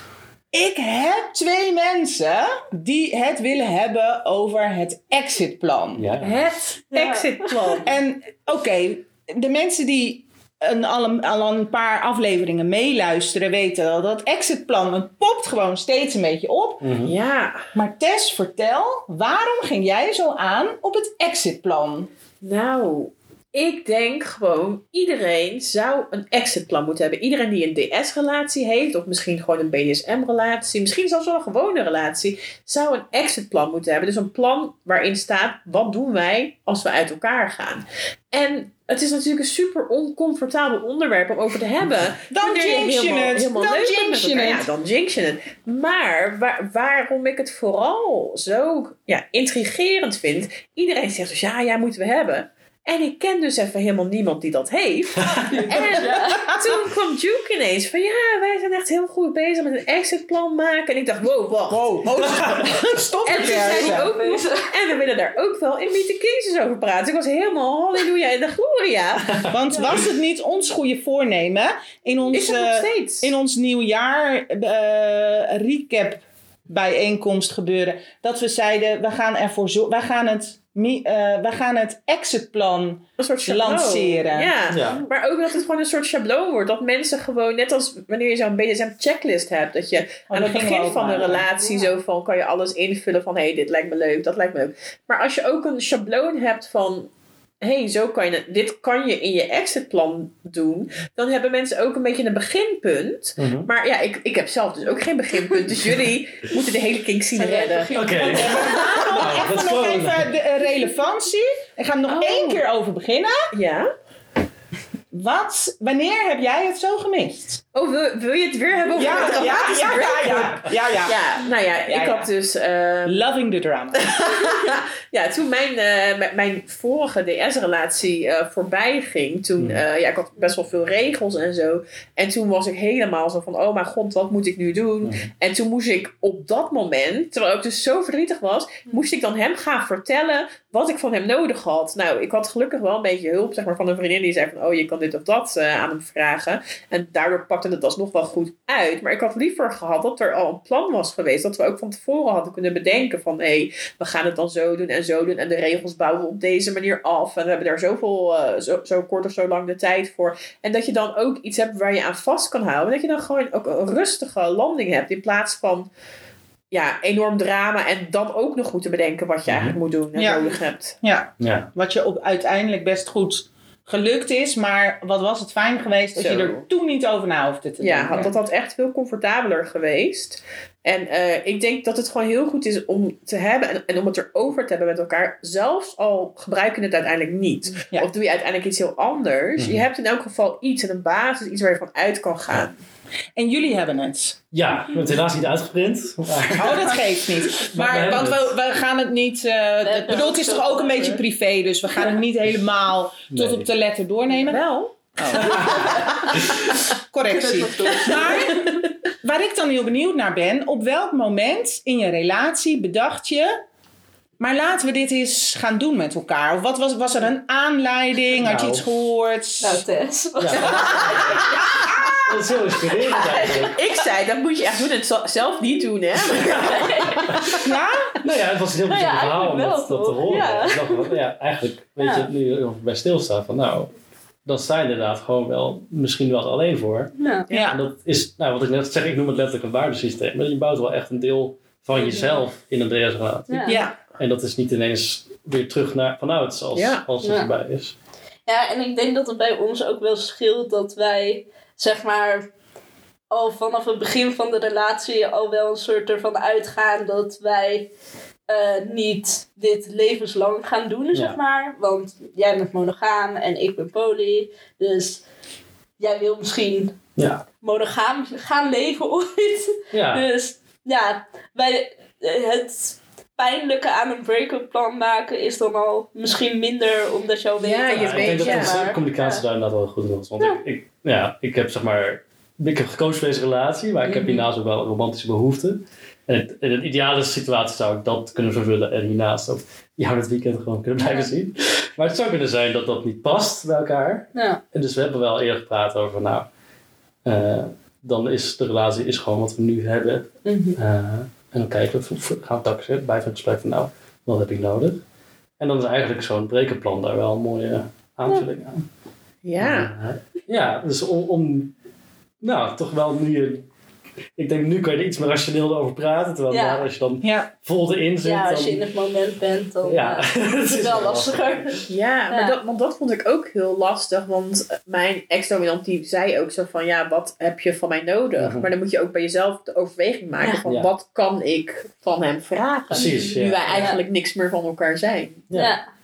Ik heb twee mensen die het willen hebben over het exitplan. Ja. Het Ja. exitplan. En oké, de mensen die een, al, een, al een paar afleveringen meeluisteren weten al dat exitplan het popt gewoon steeds een beetje op. Ja, Maar Tess, vertel, waarom ging jij zo aan op het exitplan? nou, ik denk gewoon iedereen zou een exitplan moeten hebben. Iedereen die een DS-relatie heeft, of misschien gewoon een BDSM-relatie, misschien zelfs wel een gewone relatie, zou een exitplan moeten hebben. Dus een plan waarin staat, wat doen wij als we uit elkaar gaan? En het is natuurlijk een super oncomfortabel onderwerp om over te hebben. Dan Wanneer jinx je helemaal- het. helemaal Dan leuk bent jinx met je elkaar. het. Ja, dan jinx je het. Maar waar- waarom ik het vooral zo ja, intrigerend vind. Iedereen zegt dus ja, ja, moeten we hebben. En ik ken dus even helemaal niemand die dat heeft. en toen kwam Duke ineens van ja, wij zijn echt heel goed bezig met een exitplan maken. En ik dacht, wow, wacht. Wow, stop En het toen zei hij ergens. ook nog, en we willen daar ook wel in Meet the Kings over praten. Ik was helemaal halleluja en de gloria. Want was het niet ons goede voornemen in ons... Is dat nog eh, steeds? in ons nieuwjaar eh recap bijeenkomst gebeuren. Dat we zeiden, we gaan ervoor zo wij gaan het, mi- eh, wij gaan het exitplan. een soort schabloon. Lanceren. Ja. Ja. Maar ook dat het gewoon een soort schabloon wordt. Dat mensen gewoon, net als wanneer je zo'n BDSM-checklist hebt, dat je aan daar het Oh, gingen we begin ook van de aan, ja. relatie zo van kan je alles invullen van hé, hey, dit lijkt me leuk, dat lijkt me leuk. Maar als je ook een schabloon hebt van hé, hey, zo kan je, dit kan je in je exitplan doen, dan hebben mensen ook een beetje een beginpunt. Mhm. Maar ja, ik, ik heb zelf dus ook geen beginpunt. Dus jullie moeten de hele kink zien redden. Oké. Oh, Nou, let's Nog go. even de eh, relevantie. Ik ga er nog Oh. één keer over beginnen. Ja? Wat, wanneer heb jij het zo gemist? Oh, wil, wil je het weer hebben over Ja, het ja, ja, dramatische ja, ja, break-up? ja, ja, Ja, nou ja, ik Ja, ja. had dus... ehm, Loving the drama. ja, toen mijn, eh, mijn- mijn vorige DS-relatie eh, voorbij ging, toen, eh, ja, ik had best wel veel regels en zo. En toen was ik helemaal zo van, oh mijn god, wat moet ik nu doen? En toen moest ik op dat moment, terwijl ik dus zo verdrietig was, moest ik dan hem gaan vertellen wat ik van hem nodig had. Nou, ik had gelukkig wel een beetje hulp, zeg maar, van een vriendin die zei van, oh, je kan dit of dat eh, aan hem vragen. En daardoor pakte het alsnog wel goed uit. Maar ik had liever gehad dat er al een plan was geweest, dat we ook van tevoren hadden kunnen bedenken van, hé, we gaan het dan zo doen en zo doen. En de regels bouwen we op deze manier af. En we hebben daar zoveel, eh, zo, zo kort of zo lang de tijd voor. En dat je dan ook iets hebt waar je aan vast kan houden. En dat je dan gewoon ook een rustige landing hebt. In plaats van ja, enorm drama. En dan ook nog moeten bedenken wat je eigenlijk moet doen en Ja. nodig hebt. Ja, Ja. wat je op, uiteindelijk best goed gelukt is. Maar wat was het fijn geweest dat je Zo. er toen niet over na hoefde te Ja, denken. had- dat had echt veel comfortabeler geweest. En eh, ik denk dat het gewoon heel goed is om te hebben en, en om het erover te hebben met elkaar. Zelfs al gebruiken we het uiteindelijk niet. Ja. Of doe je uiteindelijk iets heel anders. Je hebt in elk geval iets en een basis, iets waar je van uit kan gaan. En jullie hebben het. ja, we hebben het helaas niet uitgeprint. Ah, Maar Oh, dat geeft niet. Maar we Maar, hebben want we, we gaan het niet. eh, hebben ik bedoel, het is het toch ook een over. beetje privé, dus we gaan het niet helemaal tot Nee. Oh. op de letter doornemen. Wel? Correctie. Maar waar ik dan heel benieuwd naar ben, op welk moment in je relatie bedacht je. Maar laten we dit eens gaan doen met elkaar. Of wat was, was er een aanleiding? Had je Nou. iets gehoord? Nou, Tess. dat is heel inspirerend eigenlijk. Ik zei, dat moet je echt doen en het zal- zelf niet doen, hè? Ja? Nou ja, het was een heel Nou ja, bijzonder verhaal om dat, eigenlijk wel, dat te toch? horen. Ja. Ik dacht, nou ja, eigenlijk, weet Ja. je, nu je erover bij stilstaat, van nou, dan sta je inderdaad gewoon wel, misschien wel alleen voor. Ja. En Ja. dat is, nou wat ik net zeg, ik noem het letterlijk een waardesysteem. Maar je bouwt wel echt een deel van jezelf in een DS-relatie. Ja. Ja. En dat is niet ineens weer terug naar vanuit als, Ja. als het Ja. erbij is. Ja, en ik denk dat het bij ons ook wel scheelt dat wij, zeg maar, al vanaf het begin van de relatie al wel een soort ervan uitgaan dat wij eh, niet dit levenslang gaan doen, zeg maar. Want jij bent monogaam en ik ben poly. Dus jij wil misschien Ja. monogaam gaan leven ooit. Ja. Dus ja, wij, eh, het pijnlijke aan een break-up plan maken is dan al misschien minder omdat je al weet... Ja, je dat Ja, het ik denk weet, dat ja. onze maar- communicatie daar inderdaad wel goed in was. Want ik, ik, ja, ik heb zeg maar... Ik heb gekozen voor deze relatie, maar ik Mhm. heb hiernaast ook wel romantische behoeften. En het, in een ideale situatie zou ik dat kunnen vervullen. En hiernaast ook jou het weekend gewoon kunnen blijven zien. Maar het zou kunnen zijn dat dat niet past bij elkaar. Ja. En dus we hebben wel eerder gepraat over, nou... eh, dan is de relatie is gewoon wat we nu hebben. Mhm. Eh, en dan kijken we, v- gaan we dat zitten, blijven in gesprek van nou, wat heb ik nodig? En dan is eigenlijk zo'n brekenplan daar wel een mooie aanvulling aan. Ja. Eh, ja, dus om, om, nou, toch wel nu, je- ik denk nu kan je er iets meer rationeel over praten, terwijl Ja. daar, als je dan Ja. vol erin zit, Ja, dan... als je in het moment bent, dan ja, eh, het is het wel lastiger. Ja, maar Ja. Dat, want dat vond ik ook heel lastig. Want eh, mijn ex-dominant die zei ook zo van... Ja, wat heb je van mij nodig? Mhm. Maar dan moet je ook bij jezelf de overweging maken van... Ja. Wat kan ik van hem vragen? Precies, Nu wij ja. eigenlijk niks meer van elkaar zijn. Ja. Ja.